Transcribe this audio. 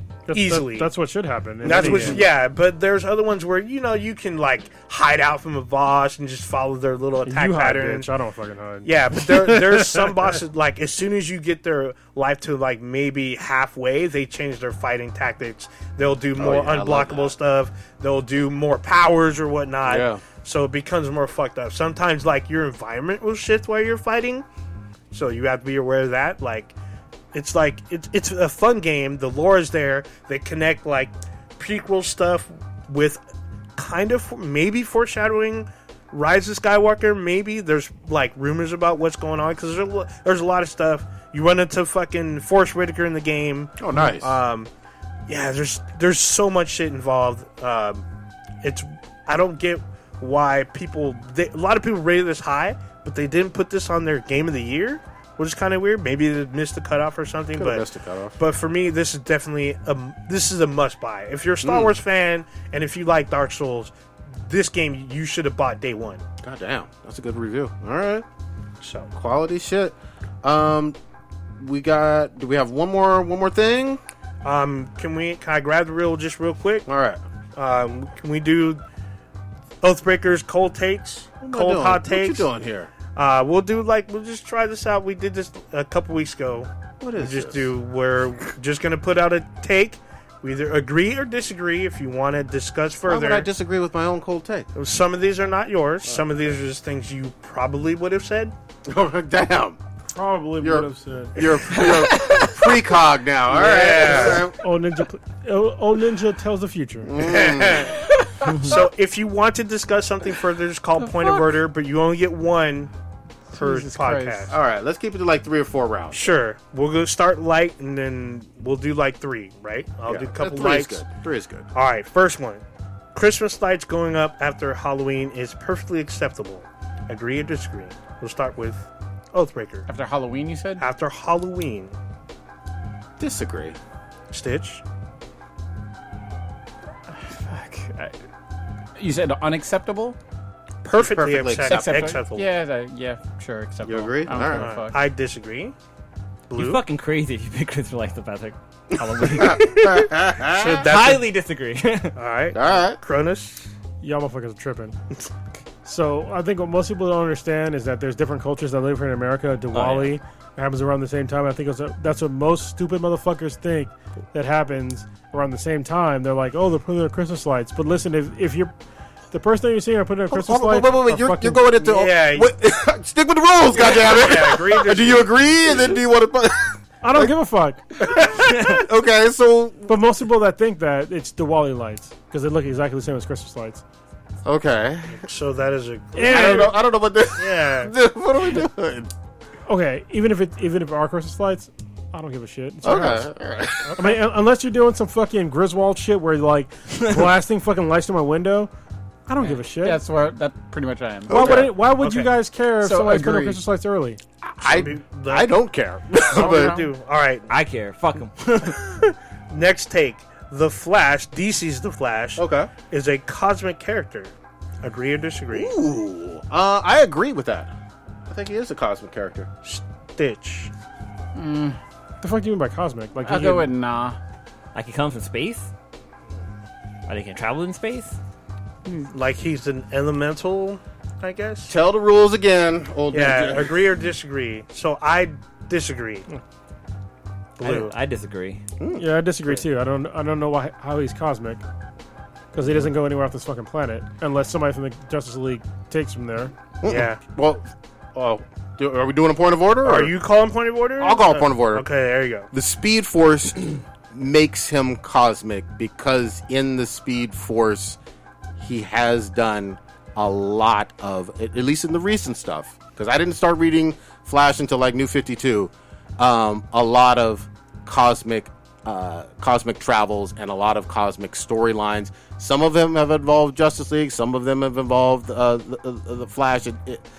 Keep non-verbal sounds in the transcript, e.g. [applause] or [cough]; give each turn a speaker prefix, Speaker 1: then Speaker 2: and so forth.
Speaker 1: That's,
Speaker 2: easily.
Speaker 1: that- that's what should happen. in
Speaker 2: That's
Speaker 1: any
Speaker 2: what,
Speaker 1: game.
Speaker 2: yeah. But there's other ones where you know you can like hide out from a boss and just follow their little attack
Speaker 1: You hide,
Speaker 2: pattern.
Speaker 1: bitch. I don't fucking hide.
Speaker 2: Yeah, but there,
Speaker 3: [laughs]
Speaker 2: there's some bosses like as soon as you get their life to like maybe halfway, they change their fighting tactics. They'll do more
Speaker 3: Oh, yeah, I love
Speaker 2: unblockable
Speaker 3: that.
Speaker 2: stuff. They'll do more powers or whatnot.
Speaker 3: Yeah.
Speaker 2: So it becomes more fucked up. Sometimes like your environment will shift while you're fighting, so you have to be aware of that. Like it's like it's it's a fun game. The lore is there. They connect like prequel stuff with kind of maybe foreshadowing Rise of Skywalker. Maybe there's like rumors about what's going on because there's a, lo- there's a lot of stuff. You run into fucking Forrest Whitaker in the game.
Speaker 3: Oh, nice.
Speaker 2: Yeah, there's there's so much shit involved. Um, it's I don't get why people they, a lot of people rated this high, but they didn't put this on their game of the year, which is kind of weird. Maybe they missed the cutoff or something.
Speaker 3: Could've
Speaker 2: but
Speaker 3: missed the cutoff.
Speaker 2: but for me, this is definitely a this is a must buy. If you're a
Speaker 3: Mm.
Speaker 2: Star Wars fan and if you like Dark Souls, this game you should have bought day one.
Speaker 3: God damn, that's a good review. All right,
Speaker 2: So
Speaker 3: quality shit. Um, we got. Do we have one more? One more thing?
Speaker 2: um, can we can I grab the reel just real quick?
Speaker 3: All right.
Speaker 2: Um, can we do Oathbreakers cold takes,
Speaker 3: What am I
Speaker 2: cold
Speaker 3: doing?
Speaker 2: hot
Speaker 3: What
Speaker 2: takes?
Speaker 3: you doing here?
Speaker 2: Uh, we'll do like we'll just try this out. We did this a couple weeks ago.
Speaker 3: What is
Speaker 2: We'll just
Speaker 3: this?
Speaker 2: do we're just gonna put out a take. We either agree or disagree. If you want to discuss
Speaker 3: Why would
Speaker 2: further,
Speaker 3: Oh, I disagree with my own cold take? [laughs]
Speaker 2: some of these are not yours. Some of these are just things you probably would
Speaker 3: [laughs]
Speaker 2: have said.
Speaker 3: damn,
Speaker 1: Probably
Speaker 3: You're-
Speaker 1: would have said.
Speaker 2: [laughs]
Speaker 3: you're, you're precog now. All right. All right.
Speaker 1: Old ninja, pl- old old ninja tells the future.
Speaker 3: Mm-hmm. Mm.
Speaker 2: so if you want to discuss something further, just call point of
Speaker 4: fuck?
Speaker 2: order. But you only get one per
Speaker 4: Jesus
Speaker 2: podcast.
Speaker 4: Christ.
Speaker 3: All right. Let's keep it to like three or four rounds.
Speaker 2: Sure, we'll go start light, and then we'll do like three. Right? I'll
Speaker 3: Yeah.
Speaker 2: do a couple
Speaker 3: three
Speaker 2: lights.
Speaker 3: is good. Three is good.
Speaker 2: All right, first one. Christmas lights going up after Halloween is perfectly acceptable. Agree or disagree? We'll start with Oathbreaker.
Speaker 4: After Halloween, you said?
Speaker 2: After Halloween,
Speaker 3: Disagree.
Speaker 2: Stitch.
Speaker 4: You said unacceptable?
Speaker 2: Perfectly,
Speaker 3: Perfectly
Speaker 2: accept- acceptable.
Speaker 4: Acceptable. Yeah, that- yeah, sure, acceptable.
Speaker 3: agree?
Speaker 4: I don't
Speaker 3: All
Speaker 4: give
Speaker 3: right.
Speaker 4: a fuck.
Speaker 2: I disagree.
Speaker 5: You're
Speaker 2: Blue.
Speaker 5: fucking crazy if you pick Christmas lights up after
Speaker 3: [laughs]
Speaker 5: Halloween.
Speaker 2: So that's a-
Speaker 5: Highly disagree.
Speaker 2: all right.
Speaker 3: All right.
Speaker 2: Cronus.
Speaker 1: Y'all motherfuckers are tripping. So I think what most people don't understand is that there's different cultures that live here in
Speaker 3: Oh,
Speaker 1: America. Diwali happens around the same time. I think it's a, that's what most stupid motherfuckers think that happens around the same time. They're like, oh, they're putting their Christmas lights. But listen, if, if you're the person that you're seeing are putting their Christmas
Speaker 3: Hold on,
Speaker 1: lights,
Speaker 3: wait, wait,
Speaker 1: are
Speaker 3: wait. You're,
Speaker 1: fucking-
Speaker 3: you're going into
Speaker 2: Yeah,
Speaker 3: wait, [laughs] stick with the rules, goddammit. [laughs]
Speaker 2: Yeah, agree or
Speaker 3: Do you agree? And then do you want to?
Speaker 1: I don't give a fuck.
Speaker 3: [laughs] okay, so
Speaker 1: But most people that think that it's Diwali lights because they look exactly the same as Christmas lights.
Speaker 3: okay.
Speaker 2: So that is a.
Speaker 3: I don't know. I don't know what this.
Speaker 2: Yeah.
Speaker 3: [laughs] what are we doing?
Speaker 1: Okay, even if it even if it are Christmas lights, I don't give a shit.
Speaker 4: Oh.
Speaker 1: It's your house.
Speaker 3: Okay, all right.
Speaker 1: I mean, un- unless you're doing some fucking Griswold shit where
Speaker 4: [laughs]
Speaker 1: you're like blasting fucking lights through my window, I don't give a shit.
Speaker 4: That's where, that pretty much I am.
Speaker 1: why would
Speaker 3: Okay.
Speaker 1: it, why would you
Speaker 2: Okay.
Speaker 1: guys care if
Speaker 4: So,
Speaker 1: somebody's putting
Speaker 4: agree.
Speaker 1: Christmas lights early?
Speaker 3: I I don't care. [laughs]
Speaker 2: What
Speaker 3: but
Speaker 2: do we do? All right.
Speaker 5: I care. Fuck him.
Speaker 2: Next take. The Flash. DC's The Flash.
Speaker 3: okay.
Speaker 2: Is a cosmic character. Agree or disagree?
Speaker 3: Ooh, uh, I agree with that. I think he is a cosmic character.
Speaker 2: Stitch.
Speaker 1: The fuck do you mean by cosmic?
Speaker 4: [laughs]
Speaker 1: Like
Speaker 4: I'll
Speaker 1: you
Speaker 4: go with
Speaker 1: can-
Speaker 4: nah.
Speaker 5: Like he comes from space? Are they can travel in space?
Speaker 2: like he's an elemental, I guess.
Speaker 3: Tell the rules again, old
Speaker 2: Yeah,
Speaker 3: ninja.
Speaker 2: agree or disagree. So I disagree. Blue.
Speaker 5: I, I disagree.
Speaker 1: yeah, I disagree too. I don't I don't know why how he's cosmic because he doesn't go anywhere off this fucking planet unless somebody from the Justice League takes him there.
Speaker 2: yeah.
Speaker 3: Well, oh, do, are we doing a point of order? or-
Speaker 2: Are you calling point of order?
Speaker 3: I'll call a point of order.
Speaker 2: Okay, there you go.
Speaker 3: The Speed Force [clears throat] makes him cosmic because in the Speed Force, he has done a lot of, at at least in the recent stuff, because I didn't start reading Flash until like New Fifty Two. Um, a lot of cosmic, uh, cosmic travels and a lot of cosmic storylines. Some of them have involved Justice League. Some of them have involved uh, the, the, the Flash. It, it,